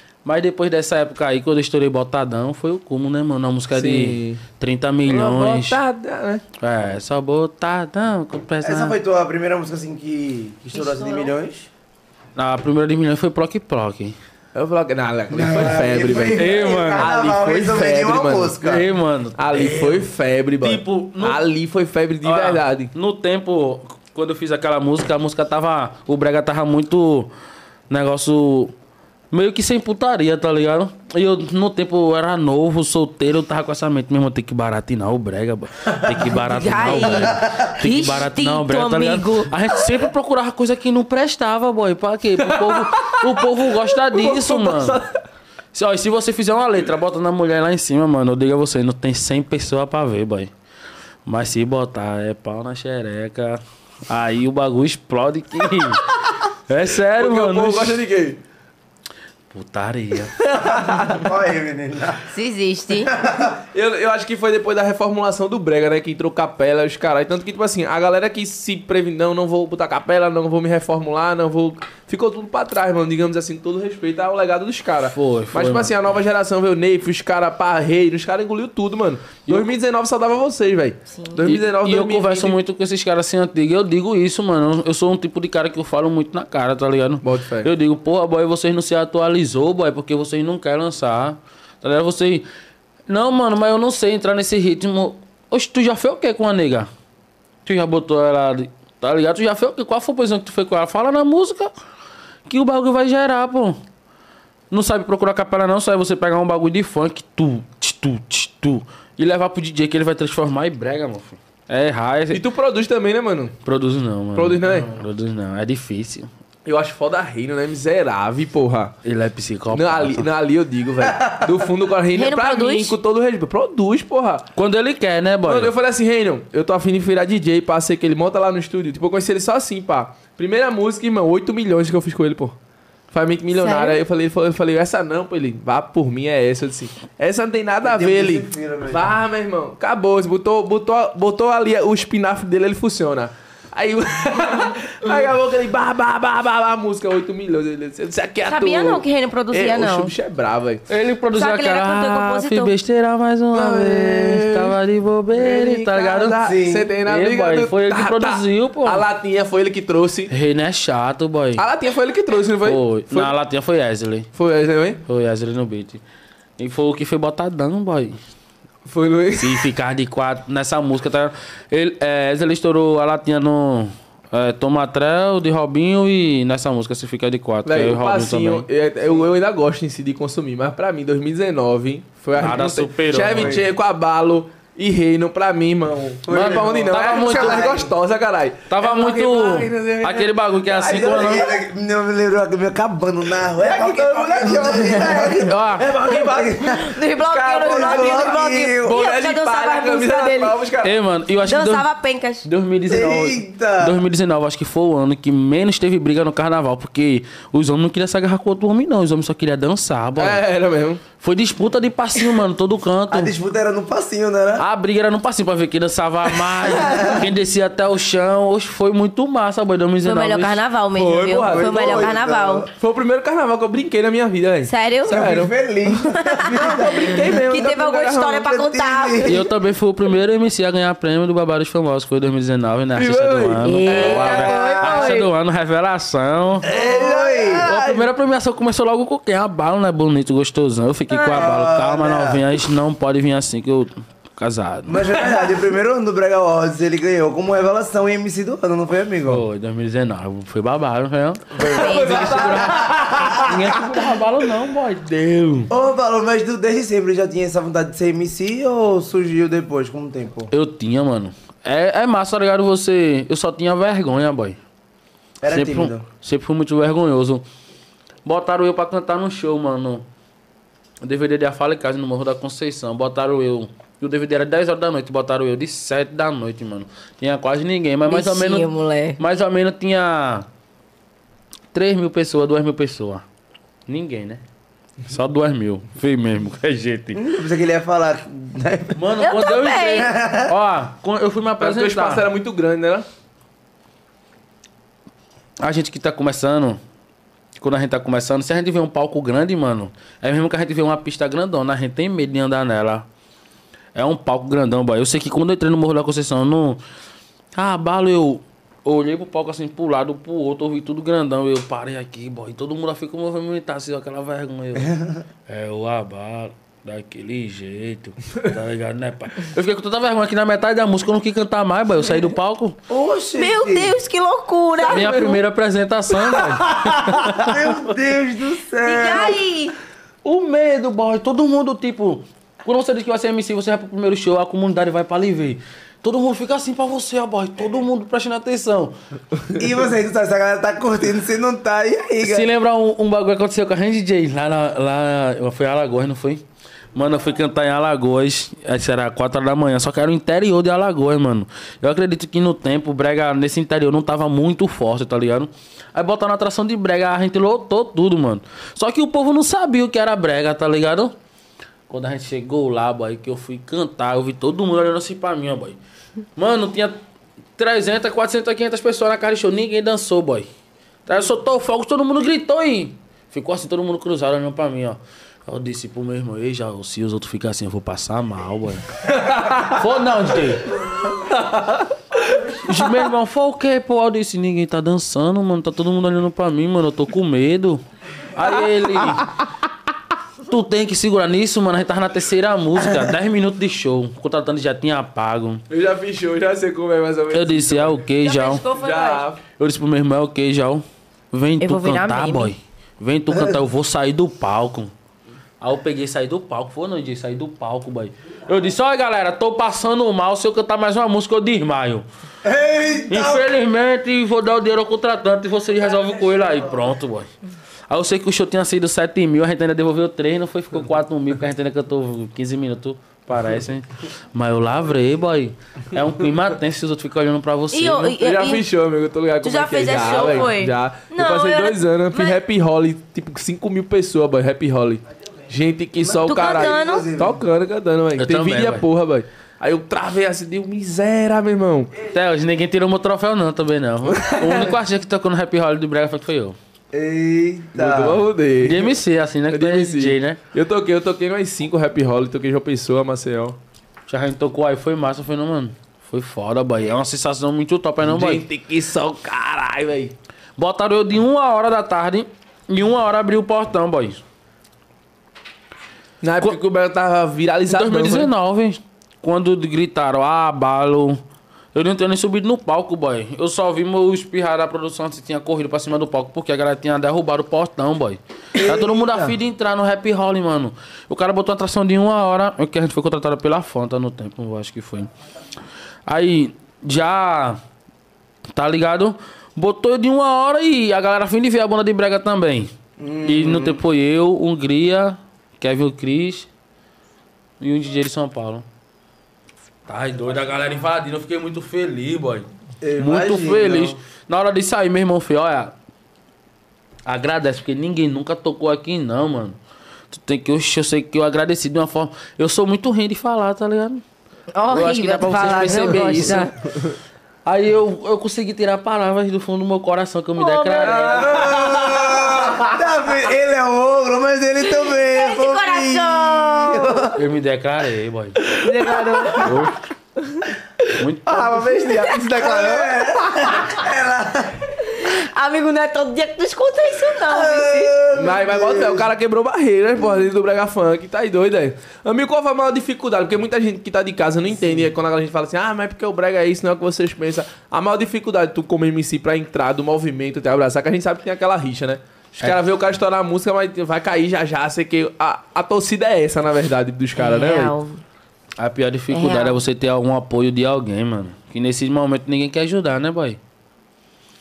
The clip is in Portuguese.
Mas depois dessa época aí, quando eu estourei Botadão, foi o cúmulo, né, mano? Uma música Sim. de 30 milhões. Botada, né? É, só Botadão, com pressão. Essa foi tua primeira música assim que, que estourou assim de Estourou. milhões? Ah, A primeira de milhões foi Proc Proc. Eu falo que. Não, ali foi febre, Foi- velho. Ei, mano. Carnaval, Ali foi eles não vendem febre, uma mano. mosca. Ei, mano. Ali foi febre, mano. Tipo, no- Ali foi febre de Olha, verdade. No tempo, quando eu fiz aquela música, a música tava. O Brega tava muito. Negócio. Meio que sem putaria, tá ligado? E eu, no tempo, eu era novo, solteiro, eu tava com essa mente, meu irmão, tem que baratinar o brega, bo- tem que baratinar o Ai, brega, tem que que baratinar o instinto, brega, tá ligado? amigo. A gente sempre procurava coisa que não prestava, boy, pra quê? Pro povo, o povo gosta disso, mano. Se, ó, e se você fizer uma letra botando a mulher lá em cima, mano, eu digo a você, não tem 100 pessoas pra ver, boy. Mas se botar é pau na xereca, aí o bagulho explode que... É sério, Porque o mano. povo gosta de quê? Putaria. Olha aí, menina. Se existe. Eu, eu acho que foi depois da reformulação do Brega, né? Que entrou capela, os caras. Tanto que, tipo assim, a galera que se previne, não, não vou botar capela, não vou me reformular, não vou. Ficou tudo pra trás, mano. Digamos assim, todo respeito ao legado dos caras. Foi, foi, Mas, tipo mano. assim, a nova geração veio Neif, os caras parreiro, os caras engoliu tudo, mano. 2019 saudava vocês, velho. 2019, e, e eu 2020. converso muito com esses caras assim antigos. Eu digo isso, mano. Eu sou um tipo de cara que eu falo muito na cara, tá ligado? Bota fé. Eu digo, porra, boy, vocês não se atualizou, boy, porque vocês não querem lançar. Tá ligado? Vocês. Não, mano, mas eu não sei entrar nesse ritmo. Oxe, tu já fez o que com a nega? Tu já botou ela. ali, Tá ligado? Tu já fez o quê? Qual foi a posição que tu fez com ela? Fala na música que o bagulho vai gerar, pô. Não sabe procurar capela, não, só é você pegar um bagulho de funk, tu, tch, tu, tch, tu, e levar pro DJ que ele vai transformar em brega, meu filho. É raio. E tu produz também, né, mano? Produzo não, mano. Produz não, hein? Produzo não. É difícil. Eu acho foda reino, né? Miserável, porra. Ele é psicopata. Não, ali, não, ali eu digo, velho. Do fundo do coração, Reino, Reino pra produz? mim, com todo o respeito. Produz, porra. Quando ele quer, né, boy? Mano, eu falei assim, Reino, eu tô afim de virar DJ, pá, sei que ele monta lá no estúdio. Tipo, eu conheci ele só assim, pá. Primeira música, irmão, 8 milhões que eu fiz com ele, pô. Família milionária. Sério? Eu falei, eu falei, essa não, pô. Ele, vá por mim, é essa. Eu disse, essa não tem um nada a ver, Deus ele. me fira, meu Vá, meu irmão. Acabou. Botou, botou, botou ali o espinafre dele, ele funciona. Aí, o- aí acabou que ele, bah, bah, bah, bah, bah, a música, 8 milhões. Ele disse, isso aqui é Sabia tu. não que Reino produzia, é, não. O bicho é bravo, velho. Ele produziu Só que ele era aquela. cantor e Ah, compositor." fiz besteira mais uma Uma vez. vez. Tava de bobeira, tá ligado? Sim. Você tem na Ei, briga boy, do- foi ele que produziu, pô. A latinha foi ele que trouxe. Reino é chato, boy. A latinha foi ele que trouxe, não foi? Foi. Foi, Na latinha foi Wesley. foi ele também? Foi Wesley no beat. E foi o que foi botadão, boy. Foi Luiz. Se ficar de quatro nessa música, tá? Ele, é, Wesley estourou a latinha no. É, Tomatrel, de Robinho e nessa música se ficar de quatro. que Velho, é o Robinho passinho, também. eu, eu- eu ainda gosto em si de consumir, mas pra mim, 2019 foi a Nada não sei, superou, Chevy velho. Checo, Abalo e Reino, pra mim, irmão. Não é pra onde não. Tava é a música muito- mais gostosa, caralho. Tava É muito. porque- Ai, não sei- Aquele bagulho que é assim, como é o nome? Não me lembrou me acabando na rua. É que todo mundo aqui, né? Ó, tá Nos bloquinhos, nos bloquinhos, nos bloquinhos. E Boné eu já de dançava palha, a música camisa dele. nova, os caras. Ei, mano, eu acho que. dois- Dançava pencas. 2019. Eita! 2019, acho que foi o ano que menos teve briga no carnaval, porque os homens não queriam se agarrar com outro homem, não. Os homens só queriam dançar, boy. É, era mesmo. Foi disputa de passinho, mano, todo canto. A disputa era no passinho, né? não era? A briga era no passinho pra ver quem dançava mais, quem descia até o chão. Hoje foi muito massa, boy. Foi o 2019. melhor carnaval mesmo, Foi, viu? porra, Foi o foi melhor doido, carnaval. cara. Foi o primeiro carnaval que eu brinquei na minha vida, velho. Sério? Eu fui feliz. Brinquei mesmo. Que da teve primeira alguma história pra eu contar. tive. E eu também fui o primeiro MC a ganhar prêmio do Babado dos Famosos, que foi em 2019, né? Artista Oi. do ano. Eita, Uau, né? foi, Artista foi. do ano, revelação. É. Oi! Pô, A primeira premiação começou logo com quem? Abalo, né? Bonito, gostosão. Eu fiquei com a É. bala. Calma, Olha. novinha. A gente não pode vir assim que eu tô casado. Mas é verdade, o primeiro ano do Brega Awards ele ganhou como revelação em MC do ano, não foi, amigo? Foi, 2019. Foi babado, né? Ninguém segurava bala não, boy. Deus. Ô, Paulo, mas tu desde sempre já tinha essa vontade de ser MC ou surgiu depois, com o tempo? Eu tinha, mano. É, é massa, tá ligado? Você... Eu só tinha vergonha, boy. Era sempre, tímido. sempre fui muito vergonhoso. Botaram eu pra cantar num show, mano. O DVD de A Fala em Casa, no Morro da Conceição. Botaram eu. E o DVD era 10 horas da noite. Botaram eu de 7 da noite, mano. Tinha quase ninguém, mas mais ou Bichinho, menos. moleque. Mais ou menos tinha 3 mil pessoas, 2 mil pessoas. Ninguém, né? Só 2 mil. Fui mesmo, que gente. Eu pensei que ele ia falar. né? Mano, Eu quando eu também. entrei. Ó, quando eu fui me Mas o teu espaço era apresentar. muito grande, né? A gente que tá começando. Quando a gente tá começando, se a gente vê um palco grande, mano, é mesmo que a gente vê uma pista grandona, a gente tem medo de andar nela. É um palco grandão, boy. Eu sei que quando eu entrei no Morro da Conceição, eu não. Ah, balo, eu olhei pro palco assim, pro lado, pro outro, eu vi tudo grandão. Eu parei aqui, boy. Todo mundo ficou movimentado, assim, ó, aquela vergonha. Eu, é o abalo, daquele jeito, tá ligado, né, pai? Eu fiquei com tanta vergonha que na metade da música eu não quis cantar mais, boy. Eu saí do palco. Oxe! Meu Deus, que loucura! Minha primeira apresentação, boy. Meu Deus do céu! Fica aí! O medo, boy. Todo mundo, tipo. Quando você diz que vai ser MC, você vai pro primeiro show, a comunidade vai pra lhe ver. Todo mundo fica assim pra você, ó, boy. Todo mundo prestando atenção. E você, tu sabe, se a galera tá curtindo, se não tá, e aí, Se galera? lembrar um, um bagulho que aconteceu com a Randy J, lá, na, lá foi em Alagoas, não foi? Mano, eu fui cantar em Alagoas, isso era 4 horas da manhã, só que era o interior de Alagoas, mano. Eu acredito que no tempo, o brega nesse interior não tava muito forte, tá ligado? Aí botaram atração de brega, a gente lotou tudo, mano. Só que o povo não sabia o que era brega, tá ligado? Quando a gente chegou lá, boy, que eu fui cantar, eu vi todo mundo olhando assim pra mim, ó, boy. Mano, tinha 300, 400, 500 pessoas na cara de show, ninguém dançou, boy. Aí eu soltou o fogo, todo mundo gritou e ficou assim, todo mundo cruzado olhando pra mim, ó. Aí Eu disse pro meu irmão, ei, já, se os outros ficarem assim, eu vou passar mal, boy. Foi não, DJ. Disse, Meu irmão, foi o quê, pô? Eu disse, ninguém tá dançando, mano. Tá todo mundo olhando pra mim, mano. Eu tô com medo. Aí ele. Tu tem que segurar nisso, mano. A gente tava na terceira música, 10 minutos de show. O contratante já tinha pago. Eu já fiz show, já sei como é mais ou menos. Eu disse, é o quê, Jal? pescou, foi Já. nós. Eu disse pro meu irmão, é o quê, Jal? Vem Eu tu vou virar cantar, meme. boy. Vem tu cantar, eu vou sair do palco. Aí eu peguei e saí do palco. Foi, não, DJ, saí do palco, boy. Eu disse, olha, galera, tô passando mal. Se eu cantar mais uma música, eu desmaio. Infelizmente, vou dar o dinheiro ao contratante e você resolve com ele aí. Pronto, boy. Aí eu sei que o show tinha sido 7 mil, a gente ainda devolveu 3, não foi? Ficou 4 mil, porque a gente ainda cantou 15 minutos, parece, hein? Mas eu lavrei, boy. É um clima tenso, os outros ficam olhando pra você. E eu- né? e- Eu já e- fiz show, amigo. Eu tô ligado Tu como já é que é. fez esse show, velho, foi? Já. Não, eu passei eu era- dois anos, eu fiz mas- happy holly, tipo 5 mil pessoas, boy, happy holly. Gente que só Tu o cara... cantando? Tocando, cantando, velho. Eu Tem também, vídeo e a boy. porra, boy. Aí eu travei assim, deu miséria, meu irmão. Até hoje ninguém tirou meu troféu, não, também não. O único artista que tocou no Happy Holiday do Brega foi foi eu. Eita. Eu rodei. De MC, assim, né? Que Eu tu é DMC. DJ, né? Eu toquei, eu toquei mais cinco rap roll, toquei João Pessoa, Maceió. Já a gente tocou aí, foi massa, foi não, mano. Foi foda, boy. É uma sensação muito top aí, não, boy. Gente, que só o caralho, velho. Botaram eu de uma hora da tarde e uma hora abriu o portão, boy. Na época que o Belo tava viralizado. 2019, quando gritaram, ah, balo. Eu não tinha nem subido no palco, boy. Eu só vi meu espirrar da produção se tinha corrido pra cima do palco, porque a galera tinha derrubado o portão, boy. Tá todo mundo afim de entrar no Happy Holly, mano. O cara botou uma atração de uma hora, é que a gente foi contratado pela Fanta no tempo, eu acho que foi. Aí, já. Tá ligado? Botou de uma hora e a galera fim de ver a banda de brega também. E no tempo foi eu, Hungria, Kevin o Cris e um DJ de São Paulo. Tá doido, a galera invadindo. Eu fiquei muito feliz, boy. Eu muito imagino. feliz. Na hora de sair, meu irmão, foi, olha. Agradece, porque ninguém nunca tocou aqui, não, mano. Tu tem que. Oxe, eu sei que eu agradeci de uma forma. Eu sou muito ruim de falar, tá ligado? Horrível Eu acho que dá pra tu vocês falar, perceber eu gosto. isso. Aí eu, eu consegui tirar palavras do fundo do meu coração que eu me Oh, declarei. Ah, tá vendo? ele é ogro, mas ele também é Esse coração! Eu me declarei, boy. Muito Ah, uma besteira. Se declarou? Amigo, não é todo dia que tu escuta isso, não. Vici. É. Mas, mas bota, fé, o cara quebrou barreiras, porra, dentro do Brega Funk, tá aí doido aí. Amigo, qual foi a maior dificuldade? Porque muita gente que tá de casa não entende quando a gente fala assim, ah, mas porque o Brega é isso, não é o que vocês pensam. A maior dificuldade tu como MC pra entrar do movimento, até abraçar, que a gente sabe que tem aquela rixa, né? É. Os caras vê o cara estourar a música, mas vai cair já já, sei que. A, a torcida é essa, na verdade, dos caras, né, velho? Real. A pior dificuldade É. é, você ter algum apoio de alguém, mano. Que nesse momento ninguém quer ajudar, né, boy?